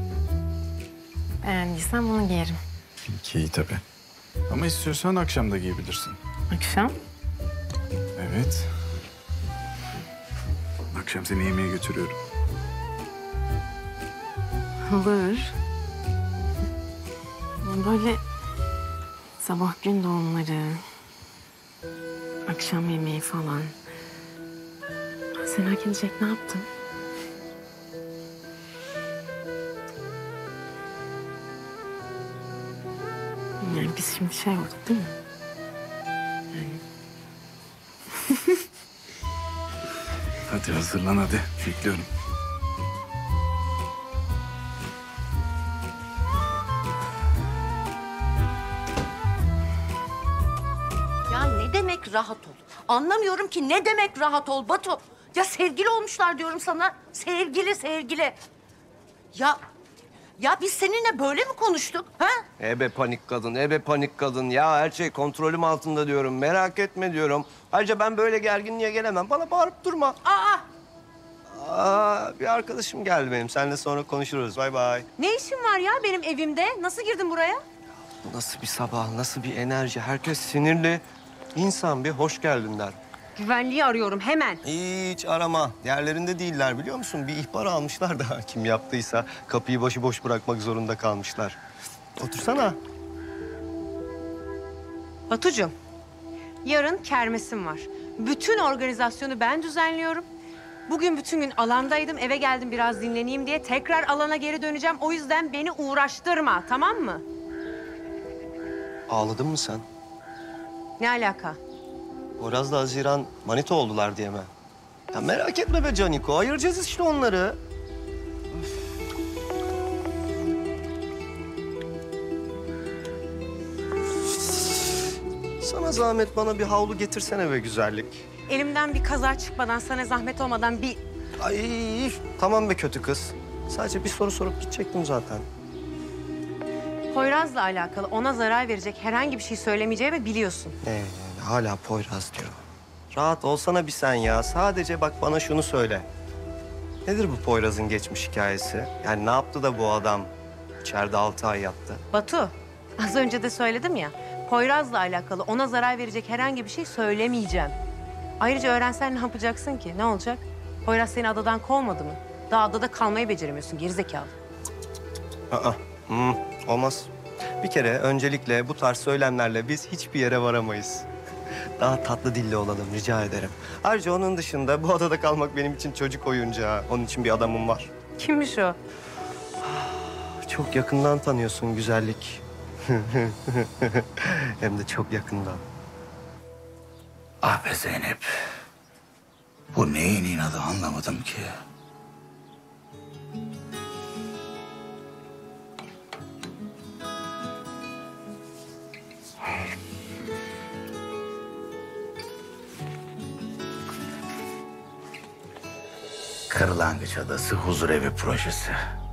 Beğendiysen bunu giyerim. Giy tabii. Ama istiyorsan akşam da giyebilirsin. Akşam? Evet. Akşam seni yemeğe götürüyorum. Olur. Böyle sabah gün doğumları, akşam yemeği falan. Sen hak edecek ne yaptın? Yani biz şimdi şey olduk değil mi? Hadi hazırlan hadi. Bekliyorum. Ya ne demek rahat ol? Anlamıyorum ki ne demek rahat ol Batu? Ya sevgili olmuşlar diyorum sana. Sevgili sevgili. Ya ya biz seninle böyle mi konuştuk? Ha? Ebe panik kadın, ebe panik kadın. Ya her şey kontrolüm altında diyorum. Merak etme diyorum. Ayrıca ben böyle gerginliğe gelemem. Bana bağırıp durma. Aa Aa, bir arkadaşım geldi benim. Seninle sonra konuşuruz. Bay bay. Ne işin var ya benim evimde? Nasıl girdin buraya? Nasıl bir sabah, nasıl bir enerji. Herkes sinirli. İnsan bir hoş geldin der. Güvenliği arıyorum hemen. Hiç arama. Yerlerinde değiller biliyor musun? Bir ihbar almışlar da kim yaptıysa kapıyı başıboş bırakmak zorunda kalmışlar. Otursana. Batucuğum, yarın kermesim var. Bütün organizasyonu ben düzenliyorum. Bugün bütün gün alandaydım, eve geldim biraz dinleneyim diye. Tekrar alana geri döneceğim. O yüzden beni uğraştırma, tamam mı? Ağladın mı sen? Ne alaka? Poyraz'la Haziran manita oldular diye mi? Ya merak etme be Caniko. Ayıracağız işte onları. Sana zahmet bana bir havlu getirsene be güzellik. Elimden bir kaza çıkmadan, sana zahmet olmadan bir... Ay tamam be kötü kız. Sadece bir soru sorup gidecektim zaten. Poyraz'la alakalı ona zarar verecek herhangi bir şey söylemeyeceğimi biliyorsun. Ee, yani hala Poyraz diyor. Rahat olsana bir sen ya. Sadece bak bana şunu söyle. Nedir bu Poyraz'ın geçmiş hikayesi? Yani ne yaptı da bu adam içeride altı ay yattı? Batu, az önce de söyledim ya. Poyraz'la alakalı ona zarar verecek herhangi bir şey söylemeyeceğim. Ayrıca öğrensen ne yapacaksın ki? Ne olacak? Poyraz seni adadan kovmadı mı? Daha adada kalmayı beceremiyorsun gerizekalı. Aa, hmm, olmaz. Bir kere öncelikle bu tarz söylemlerle biz hiçbir yere varamayız. Daha tatlı dilli olalım rica ederim. Ayrıca onun dışında bu adada kalmak benim için çocuk oyuncağı. Onun için bir adamım var. Kimmiş o? Çok yakından tanıyorsun güzellik. Hem de çok yakından. Ah be Zeynep. Bu neyin inadı anlamadım ki. Kırlangıç Adası Huzurevi Projesi.